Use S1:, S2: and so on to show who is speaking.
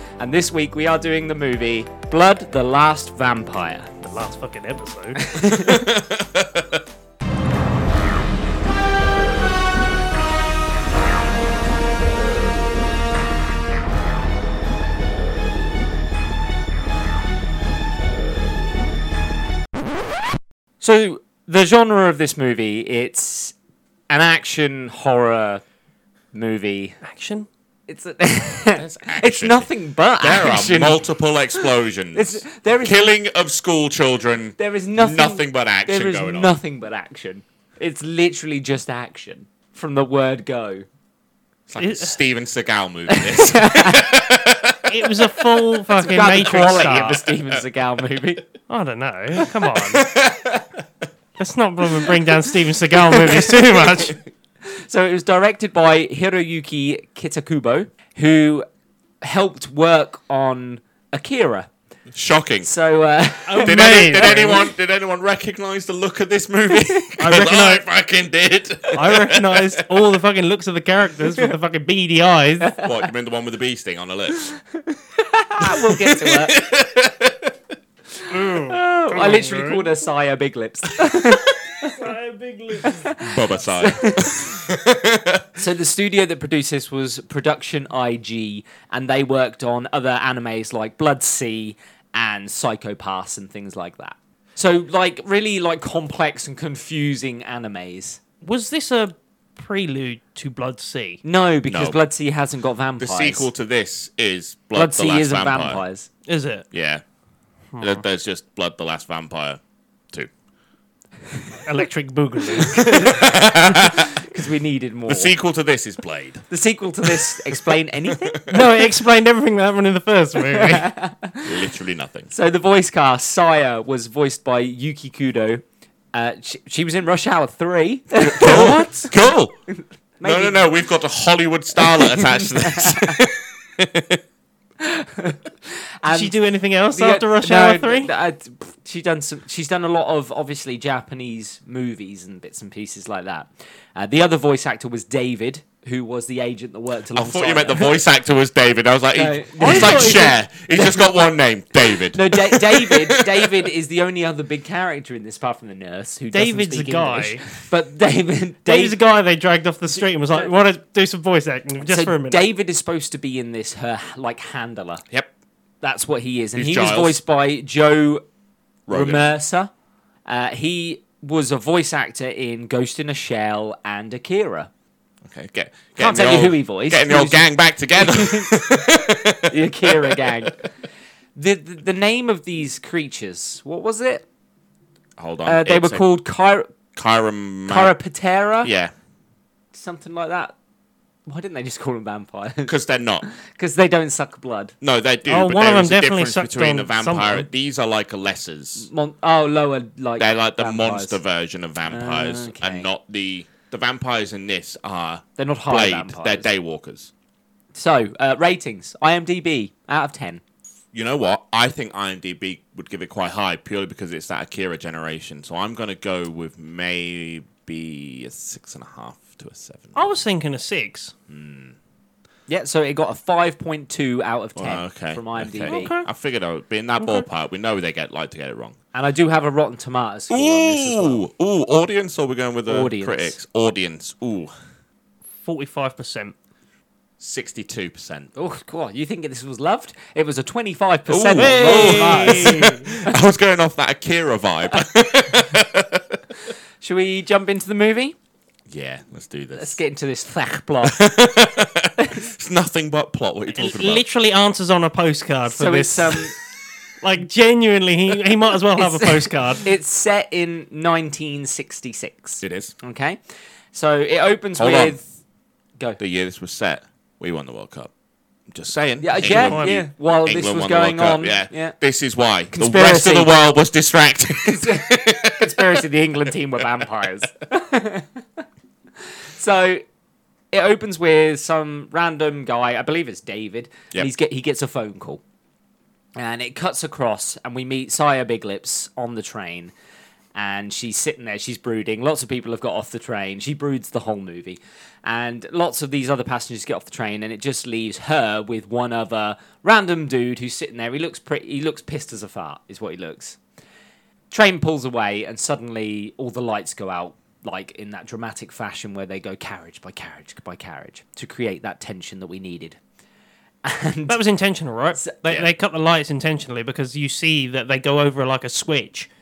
S1: And this week we are doing the movie Blood the Last Vampire.
S2: The last fucking episode.
S1: So, the genre of this movie, it's an action horror movie.
S2: Action?
S1: It's a, it's
S3: action.
S1: nothing but
S3: There
S1: action.
S3: are multiple explosions.
S1: It's- there is
S3: Killing of school children.
S1: There is nothing.
S3: Nothing but action
S1: There is
S3: going on.
S1: nothing but action. It's literally just action from the word go.
S3: It's like a
S2: It-
S3: Steven Seagal movie. This.
S2: It was a full fucking
S1: About the
S2: Matrix
S1: quality
S2: star.
S1: of a Steven Seagal movie.
S2: I don't know. Come on. Let's not blooming bring down Steven Seagal movies too much.
S1: so it was directed by Hiroyuki Kitakubo, who helped work on Akira.
S3: Shocking.
S1: So uh,
S3: Did, any,
S2: Amazing.
S3: did anyone did anyone recognise the look of this movie? 'Cause I
S2: recognise-
S3: fucking did.
S2: I recognised all the fucking looks of the characters with the fucking beady eyes.
S3: what you mean the one with the bee sting on her lips?
S1: we'll get to it. Oh, I literally called her Saya Big Lips.
S3: Bubba side.
S1: So the studio that produced this was Production IG, and they worked on other animes like Blood Sea and Psychopaths and things like that. So like really like complex and confusing animes.
S2: Was this a prelude to Blood Sea?
S1: No, because
S3: No.
S1: Blood Sea hasn't got
S3: The
S1: vampires.
S3: sequel to this is Blood,
S1: Blood
S3: the
S1: Sea
S3: Last
S1: isn't
S3: Vampire.
S1: vampires.
S2: Is it?
S3: Yeah. There- There's just Blood the Last Vampire too.
S2: Electric Boogaloo.
S1: Because we needed more.
S3: The sequel to this is Blade.
S1: the sequel to this explain anything?
S2: no, it explained everything that happened in the first movie.
S3: Literally nothing.
S1: So the voice cast, Saya, was voiced by Yuki Kudo. Uh, she, she was in Rush Hour 3.
S3: what? Cool. No,
S1: Maybe-
S3: no, no. We've got a Hollywood starlet attached to this.
S2: Did she do anything else
S1: The-
S2: after Rush
S1: no,
S2: Hour 3?
S1: uh, pff, she done some, she's done a lot of obviously Japanese movies and bits and pieces like that. Uh, the other voice actor was David, who was the agent that worked
S3: I
S1: alongside.
S3: thought you meant the
S1: her.
S3: voice actor was David. I was like, he,
S1: No. I
S3: he's like
S2: thought he
S3: Cher. He's just got one name, David.
S1: No, da- David. David is the only other big character in this, apart from the nurse who doesn't
S2: David's
S1: speak
S2: a guy.
S1: English. But David,
S2: Dave's a
S1: David,
S2: guy they dragged off the street and was like, want to do some voice acting just
S1: so
S2: for a minute.
S1: David is supposed to be in this her like handler.
S3: Yep.
S1: That's what he is, and
S3: He's
S1: he was
S3: Giles.
S1: voiced by Joe
S3: Rogan.
S1: Mercer. Uh, he was a voice actor in Ghost in a Shell and Akira.
S3: Okay. Get, getting
S1: Can't
S3: the
S1: tell you
S3: old-
S1: who he voiced.
S3: Getting the old
S1: Who's-
S3: gang back together.
S1: the Akira gang. The, the the name of these creatures, what was it?
S3: Hold on.
S1: Uh, they were
S3: it's a
S1: called Chiro-
S3: Chiron.
S1: Chiroptera,
S3: yeah.
S1: something like that. Why didn't they just call them vampires?
S3: Because they're not.
S1: Because they don't suck blood.
S3: No, they do.
S2: Oh,
S3: but
S2: one of
S3: there
S2: them
S3: is a
S2: definitely
S3: difference
S2: sucked
S3: between
S2: on
S3: a vampire.
S2: someone.
S3: These are like a lessers.
S1: Mon- oh, lower like
S3: They're like the
S1: vampires.
S3: monster version of vampires,
S1: okay.
S3: and not the the vampires in this are
S1: They're not high
S3: blade.
S1: vampires.
S3: They're daywalkers.
S1: so uh, ratings: IMDb out of ten.
S3: you know what? I think IMDb would give it quite high purely because it's that Akira generation. So I'm going to go with maybe a six and a half to a seven.
S2: I was thinking a six.
S1: Yeah, so it got a five point two out of ten
S3: Oh, okay.
S1: from IMDb,
S3: okay.
S2: Okay.
S3: I figured I would be in that ballpark. We know they get like to get it wrong.
S1: and I do have a Rotten Tomatoes score
S3: Ooh,
S1: on this as well.
S3: ooh, audience, or we're going with the
S1: Audience.
S3: critics? Audience, ooh,
S2: 45%.
S3: 62%.
S1: Oh god, you think this was loved? It was a twenty-five
S3: Ooh.
S1: percent.
S3: I was going off that Akira vibe.
S1: Should we jump into the movie?
S3: yeah, let's do this.
S1: Let's get into this flach plot.
S3: It's nothing but plot. What are you talking about?
S2: Literally answers on a postcard for
S1: so
S2: this.
S1: it's um,
S2: uh, like, genuinely, he, he might as well have a
S1: It's- uh,
S2: postcard.
S1: it's set in 1966.
S3: it is.
S1: Okay, so it opens
S3: Hold on.
S1: with go.
S3: The year this was set, we won the World Cup. I'm just saying.
S1: Yeah,
S3: England
S1: yeah,
S2: England-
S1: yeah. While this
S3: England
S1: was
S3: won the World
S1: going
S3: Cup,
S1: on,
S3: yeah.
S1: yeah.
S3: This is why the
S1: Conspiracy.
S3: rest of the world was distracted.
S1: conspiracy the England team were vampires. so it opens with some random guy, I believe it's David,
S3: Yep.
S1: and he's get he gets a phone call, and it cuts across, and we meet Saya Big Lips on the train, and she's sitting there, she's brooding. Lots of people have got off the train. She broods the whole movie, and lots of these other passengers get off the train, and it just leaves her with one other random dude who's sitting there. He looks pretty, he looks pissed as a fart, is what he looks train pulls away and suddenly all the lights go out like in that dramatic fashion where they go carriage by carriage by carriage to create that tension that we needed
S2: That was intentional, right? They,
S3: yeah.
S2: they cut the lights intentionally because you see that they go over like a switch,